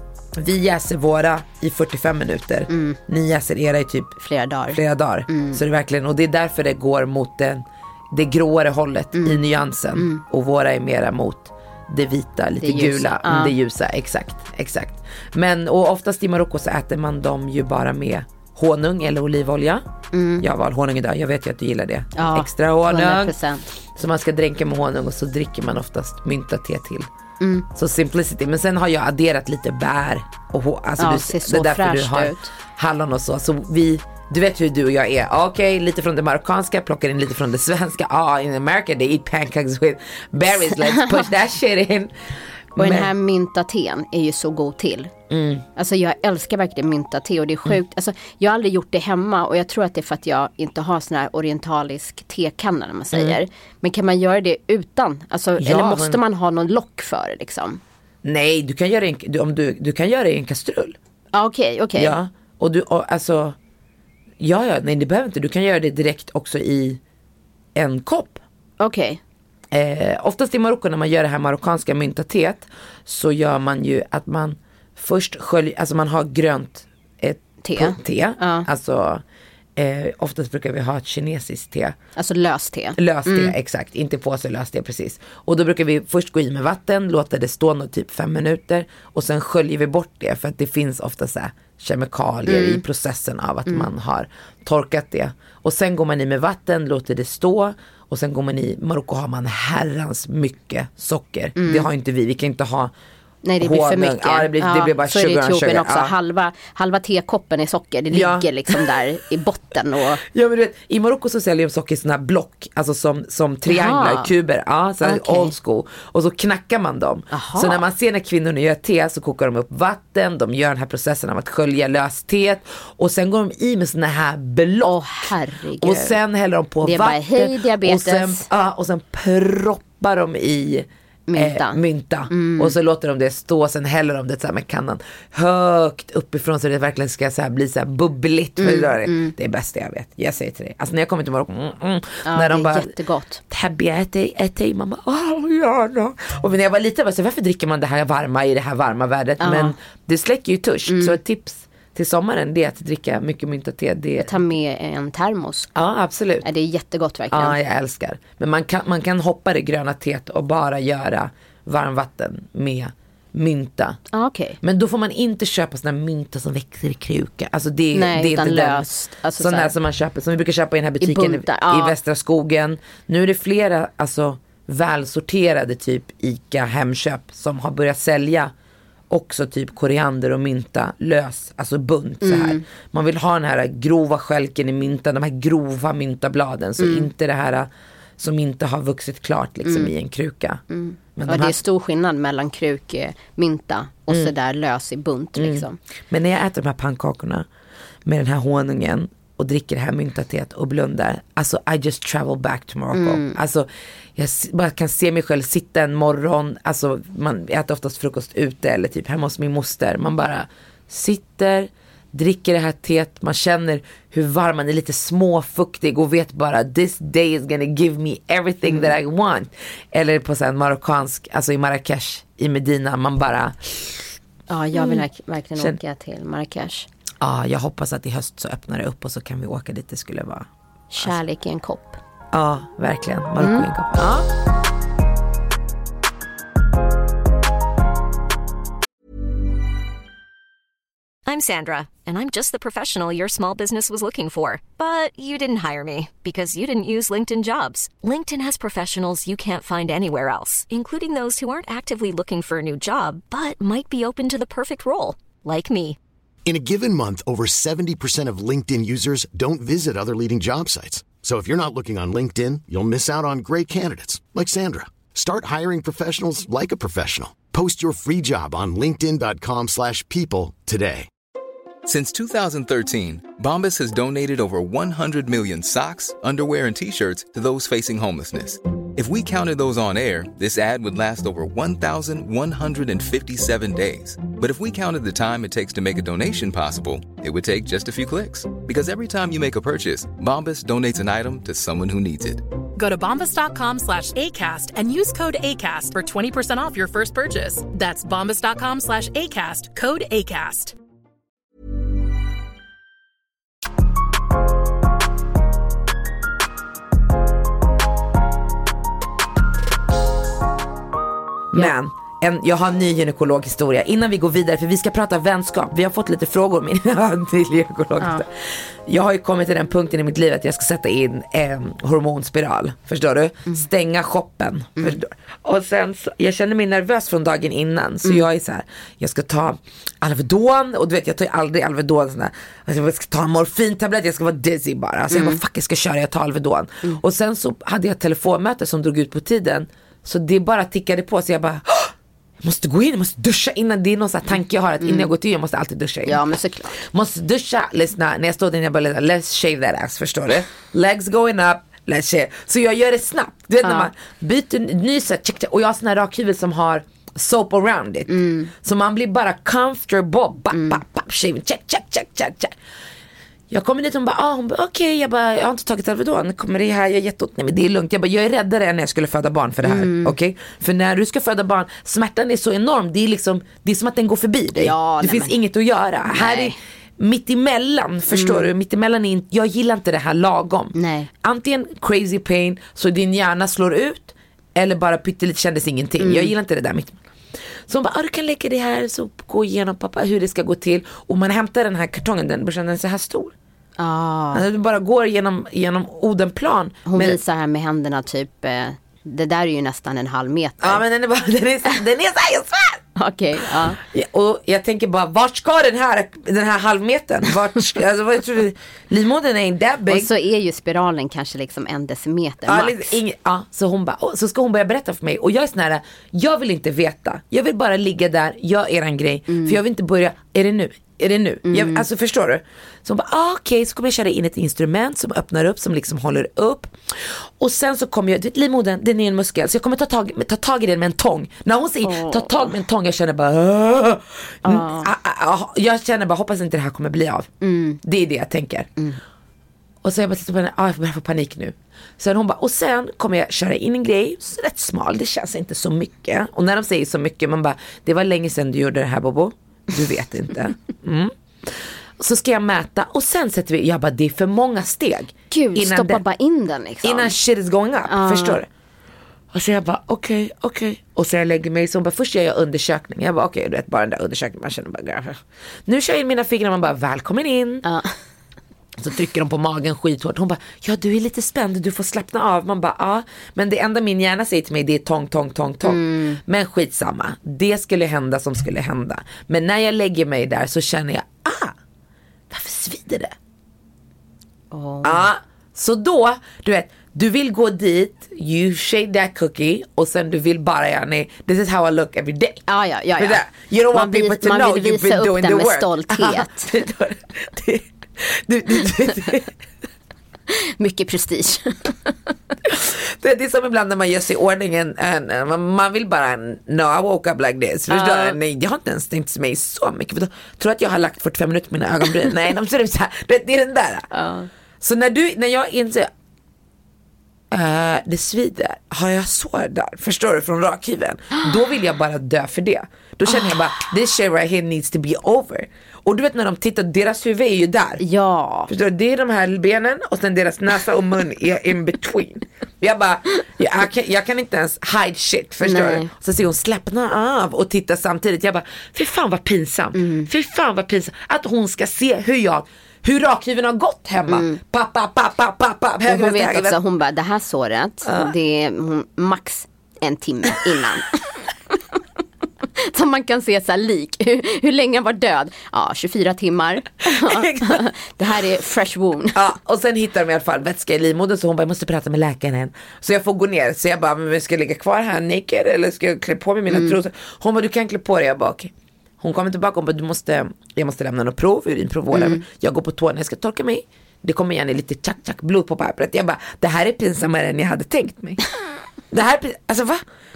Vi jäser våra i 45 minuter, ni jäser era i typ Flera dagar. flera dagar. Så det är verkligen, och det är därför det går mot den, det gråare hållet i nyansen. Och våra är mera mot det vita, lite Det gula, ja. mm, det ljusa, exakt, exakt. Men och oftast i Marocko så äter man dem ju bara med honung eller olivolja. Jag har honung idag, jag vet ju att du gillar det. Ja, Extra honung. 100%. Så man ska dränka med honung och så dricker man oftast mynta-te till. Mm. Så simplicity. Men sen har jag adderat lite bär och alltså Ja, du, ser så det är därför du har ut. hallon och så. Så vi, du vet hur du och jag är. Okej, lite från det marockanska, plockar in lite från det svenska. Ah, in America they eat pancakes with berries. Let's push that shit in. Och den Men- här myntaten är ju så god till. Mm. Alltså jag älskar verkligen myntate och det är sjukt. Alltså, jag har aldrig gjort det hemma och jag tror att det är för att jag inte har sån här orientalisk tekanna när man säger. Men kan man göra det utan? Alltså, Mm. Ja, eller måste men- man ha någon lock för det liksom? Nej, du kan göra en, du, om du, du kan göra det i en kastrull. Ja okej, okej. Ja, och du, och, alltså. Ja, ja, nej det behöver inte. Du kan göra det direkt också i en kopp. Okej. Eh, oftast i Marocko när man gör det här marockanska myntateet så gör man ju att man först sköljer, alltså man har grönt eh, Te. te Ja. alltså Eh, oftast brukar vi ha ett kinesiskt te. Alltså löste. Löste, mm. exakt. Inte påse, löste precis. Och då brukar vi först gå i med vatten, låta det stå något typ fem minuter och sen sköljer vi bort det för att det finns ofta så här kemikalier mm. i processen av att mm. man har torkat det. Och sen går man i med vatten, låter det stå och sen går man i, Marocko har man herrans mycket socker. Mm. Det har inte vi, vi kan inte ha Nej det blir för mycket. Ja, det blir, ja, det blir bara så sugar är det i Etiopien också. Ja. Halva, halva tekoppen är socker. Det ligger ja. liksom där i botten. Och... Ja men du vet, i Marocko så säljer de socker i sådana här block. Alltså som, som trianglar, Aha. kuber. Ja, så okay. old school. Och så knackar man dem. Aha. Så när man ser när kvinnorna gör te så kokar de upp vatten. De gör den här processen av att skölja löst teet. Och sen går de i med sådana här block. Åh herregud. Och sen häller de på det är vatten. Bara, hej diabetes. Och sen, ja, och sen proppar de i mynta. Eh, mynta. Mm. Och så låter de det stå, sen häller de det så här med kannan högt uppifrån så det verkligen ska så bli så här bubbligt. Mm. Det, mm. det är bästa jag vet. Jag säger till dig. Alltså när jag kommer till Marocko, mm, mm, ja, när de bara, jättegott. Tabia, äter, äter, mamma, åh gärna. Och när jag var liten var jag så varför dricker man det här varma i det här varma vädret? Ja. Men det släcker ju törst. Mm. Så ett tips till sommaren det är att dricka mycket mynta-te. Det... Ta med en termos. Ja absolut. Det är jättegott verkligen. Ja jag älskar. Men man kan, man kan hoppa det gröna teet och bara göra varmvatten med mynta. Ah, okay. Men då får man inte köpa sådana mynta som växer i kruka. Alltså det, Nej, det är inte löst. Alltså sån här som man köper, som vi brukar köpa i den här butiken i, i, ja. i Västra skogen. Nu är det flera alltså, välsorterade typ ICA Hemköp som har börjat sälja också typ koriander och mynta lös, alltså bunt så här. Mm. Man vill ha den här grova skälken i myntan, de här grova myntabladen. Så mm. inte det här som inte har vuxit klart liksom mm. i en kruka. Mm. Men de här... Det är stor skillnad mellan krukmynta och mm. sådär lös i bunt mm. liksom. Men när jag äter de här pannkakorna med den här honungen och dricker det här myntateet och blundar. Alltså I just travel back to Morocco. Mm. Alltså jag bara kan se mig själv sitta en morgon, alltså man äter oftast frukost ute eller typ hemma hos min moster. Man bara sitter, dricker det här teet, man känner hur varm man är, lite småfuktig och vet bara this day is gonna give me everything mm. that I want. Eller på en marockansk, alltså i Marrakesh, i Medina, man bara Ja, jag vill mm. verkligen Känn... åka till Marrakesh. Ja, jag hoppas att i höst så öppnar det upp och så kan vi åka dit det skulle vara. Kärlek alltså. i en kopp. Ja, verkligen. Marocko mm. i. Ja. I'm Sandra and I'm just the professional your small business was looking for. But you didn't hire me because you didn't use LinkedIn jobs. LinkedIn has professionals you can't find anywhere else, including those who aren't actively looking for a new job but might be open to the perfect role, like me. In a given month, over 70% of LinkedIn users don't visit other leading job sites. So if you're not looking on LinkedIn, you'll miss out on great candidates like Sandra. Start hiring professionals like a professional. Post your free job on linkedin.com/people today. Since 2013, Bombas has donated over 100 million socks, underwear and t-shirts to those facing homelessness if we counted those on air, this ad would last over 1,157 days. But if we counted the time it takes to make a donation possible, it would take just a few clicks. Because every time you make a purchase, Bombas donates an item to someone who needs it. Go to bombas.com slash ACAST and use code ACAST for 20% off your first purchase. That's bombas.com slash ACAST, code ACAST. Men en, jag har en ny gynekologhistoria innan vi går vidare för vi ska prata vänskap. Vi har fått lite frågor min till gynekolog. Ja. Jag har ju kommit till den punkten i mitt liv att jag ska sätta in en hormonspiral. Förstår du? Mm. Stänga shoppen. Mm. Och sen så, jag känner mig nervös från dagen innan så mm. jag är så här, jag ska ta Alvedon och du vet jag tar ju aldrig Alvedon sån alltså, jag ska ta en morfintablett, jag ska vara dizzy bara. Så alltså, jag bara mm. fuck jag ska köra, jag tar Alvedon. Mm. Och sen så hade jag ett telefonmöte som drog ut på tiden så det bara tickade på så jag bara jag måste gå in, jag måste duscha innan. Det är någon sån tanke jag har att innan jag går till jag måste alltid duscha in. Ja men såklart. Måste duscha, lyssna, när jag står där jag bara let's shave that ass, förstår du? Legs going up, let's shave. Så jag gör det snabbt. Du vet ja. när man byter ny så check, check, och jag har sån här rakhuvud som har soap around it. Mm. Så man blir bara comfortable, bap, mm. bap, bap, shaving, check, check, check, check, check. Jag kommer dit och hon bara, ah, okej, okay. jag bara, jag har inte tagit Alvedon, kommer det här, jag är jätteont, nej men det är lugnt. Jag bara, jag är räddare än när jag skulle föda barn för det här. Mm. Okej? Okay? För när du ska föda barn, smärtan är så enorm, det är liksom, det är som att den går förbi dig. Ja, det finns men... inget att göra. Nej. Här är, mittemellan, förstår du? Mittemellan är inte, jag gillar inte det här lagom. Nej. Antingen crazy pain så din hjärna slår ut eller bara pyttelite kändes ingenting. Jag gillar inte det där mitt. Så hon bara, ah, du kan lägga det här så gå igenom pappa hur det ska gå till. Och man hämtar den här kartongen, den börjar den är så här stor. Ah, Alltså, du bara går genom, genom Odenplan. hon med- visar här med händerna typ, eh, det där är ju nästan en halv meter. Ja men den är bara, den är så, den är så här, jag svär! Okej, ja. Ja, och jag tänker bara, vart ska den här, den här halvmetern? Vart ska, alltså, vad tror du? Livmodern är inte that Och big. så är ju spiralen kanske liksom en decimeter Ja, max. liksom, ing, ja, så hon bara, och så ska hon börja berätta för mig och jag är sån här, jag vill inte veta. Jag vill bara ligga där, gör eran grej. Mm. För jag vill inte börja, är det nu? Är det nu? Jag, alltså förstår du? Så hon bara, ah, okej, så kommer jag köra in ett instrument som öppnar upp, som liksom håller upp. Och sen så kommer jag, du vet, livmodern, den är en muskel, så jag kommer ta tag, ta tag i den med en tång. När hon säger ta tag med en tång, jag känner bara. Mm, ah, ah, jag känner bara, hoppas inte det här kommer bli av. Det är det jag tänker. Och så jag bara tittar på henne, ah, jag börjar få panik nu. Sen hon bara, och sen kommer jag köra in en grej, så rätt smal, det känns inte så mycket. Och när de säger så mycket, man bara, det var länge sedan du gjorde det här Bobo. Du vet inte. Mm. Så ska jag mäta och sen sätter vi, jag bara det är för många steg. Gud, stoppa det- bara in den liksom. Innan shit is going up, förstår du? Och så jag bara okej, okej. Och så jag lägger mig, så hon bara först gör jag undersökning. Jag bara okej, du vet bara den där undersökningen, man känner bara "Grr." Nu kör jag in mina fingrar, man bara välkommen in. Ja. Så trycker de på magen skithårt. Hon bara, ja du är lite spänd, du får slappna av. Man bara, ja. Men det enda min hjärna säger till mig det är tång, tång, tång, tång. Men skitsamma. Det skulle hända som skulle hända. Men när jag lägger mig där så känner jag, ah, varför svider det? Ja, så då, du vet, du vill gå dit, you shake that cookie och sen du vill bara göra, nej, this is how I look every day. Ja, ja, ja, ja. You don't Man want people to man know vill you've visa been upp doing den the med work. stolthet. Det- det- det- det- det- det- Mycket prestige. Det det är som ibland när man gör sig i ordning, en, en, en- man- vill bara, no I woke up like this. Förstår du? Nej, jag har inte ens tänkt mig så mycket. Tror du att jag har lagt 45 minuter på mina ögonbryn? Nej, de ser ut så här. Det, det är den där. Så när, du, när jag inser, eh, det svider, har jag sår där? Förstår du? Från rakhyveln. Då vill jag bara dö för det. Då känner jag bara, this shit right here needs to be over. Och du vet när de tittar, deras huvud är ju där. ja. Förstår du? Det är de här benen och sen deras näsa och mun är in between. Jag bara, jag, jag, kan, jag kan inte ens hide shit, förstår Nej. du? Så ser hon slappna av och titta samtidigt. Jag bara, fy fan vad pinsamt. Fy fan vad pinsamt. Att hon ska se hur jag, hur rakhyveln har gått hemma. Papp, papp, papp, papp, papp, papp, Och hon vet också, hon bara det här såret, det är hon, max en timme innan. Så man kan se så här lik, hur, hur länge han var död? Ja, 24 timmar. det här är fresh wound. Ja, och sen hittar de i alla fall vätska i livmodern så hon bara, jag måste prata med läkaren. Så jag får gå ner, så jag bara, men ska jag ligga kvar här naked eller ska jag klä på mig mina Mm. trosor? Hon bara, du kan klä på dig. Jag bara, okej. Hon kommer tillbaka och bara, du måste, jag måste lämna något prov, urinprov. Mm. Jag går på toa när jag ska torka mig. Det kommer gärna lite tjack tjack blod på pappret. Jag bara, det här är pinsammare än jag hade tänkt mig. Det här, är alltså va?